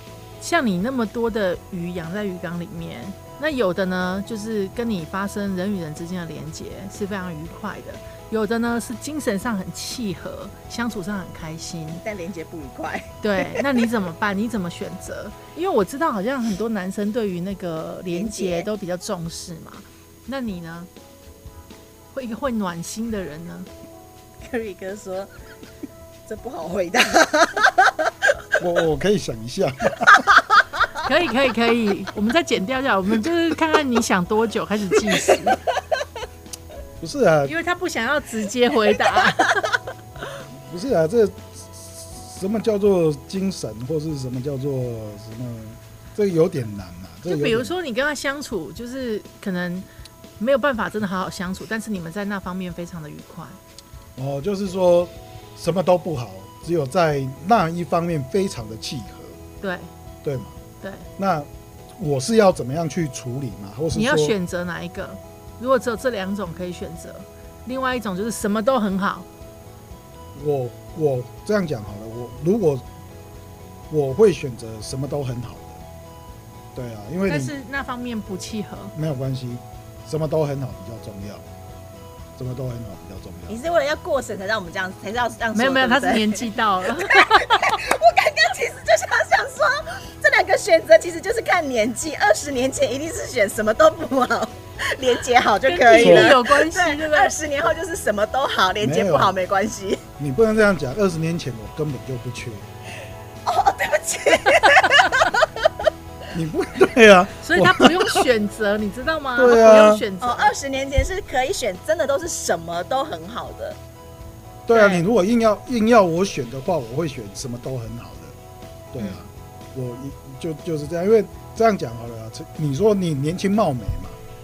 像你那么多的鱼养在鱼缸里面，那有的呢就是跟你发生人与人之间的连接是非常愉快的，有的呢是精神上很契合，相处上很开心。但连接不愉快，对，那你怎么办？你怎么选择？因为我知道好像很多男生对于那个连连接都比较重视嘛。那你呢？会一个会暖心的人呢？克瑞哥说这不好回答。我我可以想一下，可以，可以，可以，我们再剪掉一下，我们就是看看你想多久开始计时，不是啊，因为他不想要直接回答。不是啊，这什么叫做精神，或是什么叫做什么，这个有点难啊。就比如说你跟他相处，就是可能没有办法真的好好相处，但是你们在那方面非常的愉快。哦，就是说什么都不好，只有在那一方面非常的契合，对对嘛？对，那我是要怎么样去处理嘛？或是你要选择哪一个？如果只有这两种可以选择，另外一种就是什么都很好。我我这样讲好了，我如果我会选择什么都很好的，对啊，因为但是那方面不契合。没有关系，什么都很好比较重要，什么都很好比较重要你。是为了要过审才让我们这样，才是要这样说没有没有，他是年纪到了。我刚刚其实就想想说，这两个选择其实就是看年纪。二十年前一定是选什么都不好，连接好就可以了。有关系，对对，不对二？十年后就是什么都好，连接不好没关系。你不能这样讲，二十年前我根本就不缺，哦，对不起，你不对啊，所以他不用选择，你知道吗？对啊他不用选择。哦，二十年前是可以选，真的都是什么都很好的。对啊，对你如果硬要硬要我选的话，我会选什么都很好的，对啊，我一就就是这样，因为这样讲好了啊，你说你年轻貌美嘛，